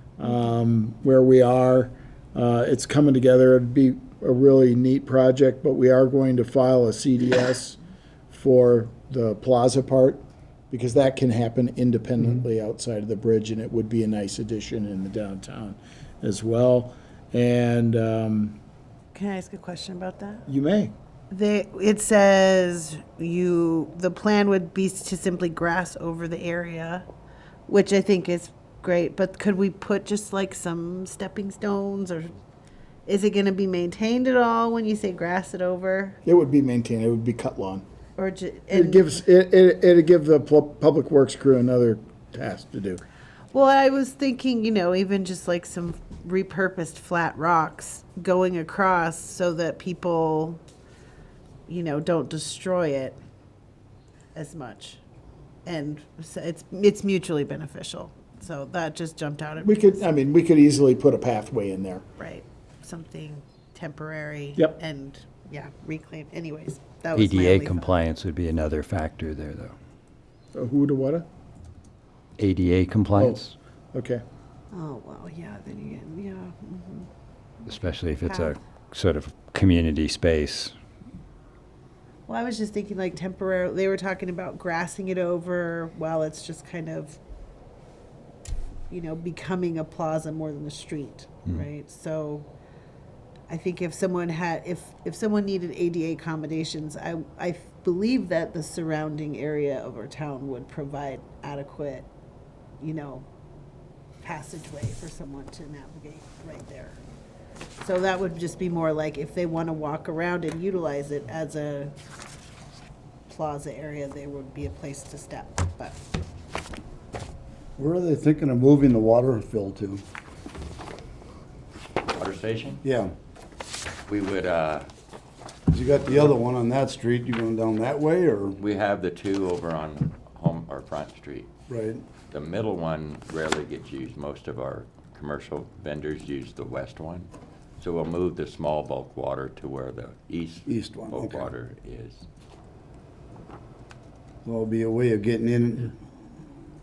um, where we are. Uh, It's coming together. It'd be a really neat project, but we are going to file a CDS for the plaza part because that can happen independently outside of the bridge, and it would be a nice addition in the downtown as well. And um, Can I ask a question about that? you may. They, it says you, the plan would be to simply grass over the area, which I think is great, but could we put just like some stepping stones or is it gonna be maintained at all when you say grass it over? It would be maintained. It would be cut lawn. Or ju- It and, gives, it, it- it'd give the pl- Public Works crew another task to do. well, I was thinking, you know, even just like some repurposed flat rocks going across so that people, you know, don't destroy it as much. And so it's, it's mutually beneficial. So that just jumped out at me. We could, I mean, we could easily put a pathway in there. Right, something temporary. Yep. And, yeah, reclaim, anyways, that was my only ADA thought. compliance would be another factor there, though. A who to what? a? ADA compliance, Okay. Oh, well, yeah, then you get, yeah. especially if it's a sort of community space. Well, I was just thinking like temporarily, they were talking about grassing it over while it's just kind of, you know, becoming a plaza more than a street, right? So I think if someone had, if, if someone needed ADA accommodations, I, I f- believe that the surrounding area of our town would provide adequate, you know, passageway for someone to navigate right there. So that would just be more like if they want to walk around and utilize it as a plaza area, there would be a place to step, but. Where are they thinking of moving the water fill to? water station. Yeah, We would, uh, 'cause you got the other one on that street, you going down that way or? we have the two over on Home, or Front Street. Right. The middle one rarely gets used. Most of our commercial vendors use the west one. So we'll move the small bulk water to where the east. East one, Bulk okay. water is. So it'll be a way of getting in,